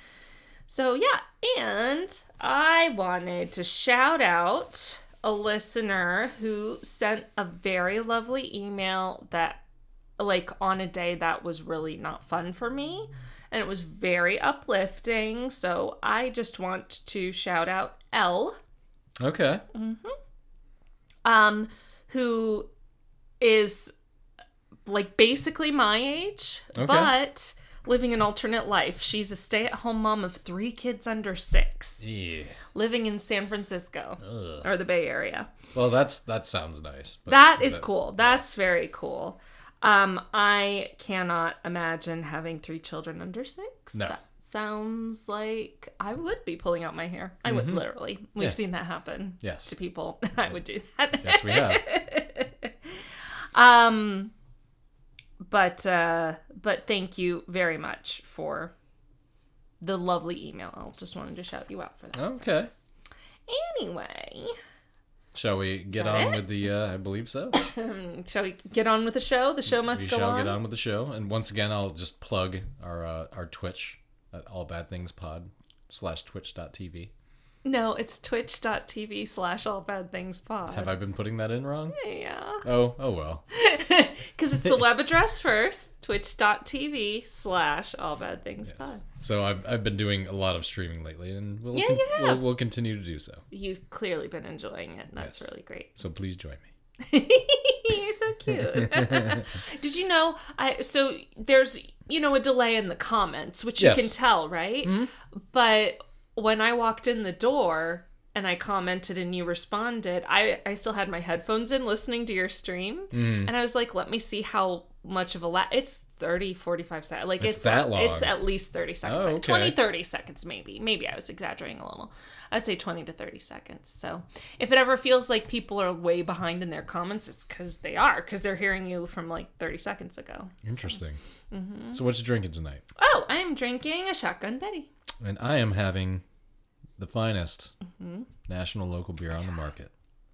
So, yeah, and I wanted to shout out a listener who sent a very lovely email that, like, on a day that was really not fun for me. And it was very uplifting. So, I just want to shout out Elle Okay. Mm. um, who is like basically my age, Okay. but living an alternate life. She's a stay at home mom of three kids under six, Yeah. living in San Francisco Ugh. or the Bay Area. Well, that's that sounds nice. But That is but- cool. That's very cool. Um, I cannot imagine having three children under six. No. That sounds like I would be pulling out my hair. I would literally. We've Mm-hmm. Yeah. seen that happen Yes. to people. I would do that. Yes, we have. Um but uh but thank you very much for the lovely email. I'll just wanted to shout you out for that. Okay. Oh. Anyway, Shall we get that on it? with the? Uh, I believe so. shall we get on with the show? The show must we go shall on. get on with the show. And once again, I'll just plug our uh, our Twitch at All Bad Things Pod slash twitch.tv. No, it's twitch.tv slash all bad things pod. Have I been putting that in wrong? Yeah. Oh, oh well. Because it's the web address first, twitch.tv slash all bad things pod. So I've I've been doing a lot of streaming lately, and we'll Yeah, con- you have. we'll, we'll continue to do so. You've clearly been enjoying it. and That's Yes. really great. So please join me. You're so cute. Did you know? I so there's you know a delay in the comments, which Yes. Mm-hmm. you can tell, right? But when I walked in the door and I commented and you responded, I I still had my headphones in listening to your stream, Mm. and I was like, let me see how much of a la- it's 30 45 seconds like it's, It's that long. it's at least 30 seconds Oh, Like, okay. 20 30 seconds maybe maybe i was exaggerating a little i'd say 20 to 30 seconds so if it ever feels like people are way behind in their comments it's because they are because they're hearing you from like 30 seconds ago Interesting. Mm-hmm. So what you drinking tonight? oh i am drinking a shotgun betty And I am having the finest Mm-hmm. national local beer on the market.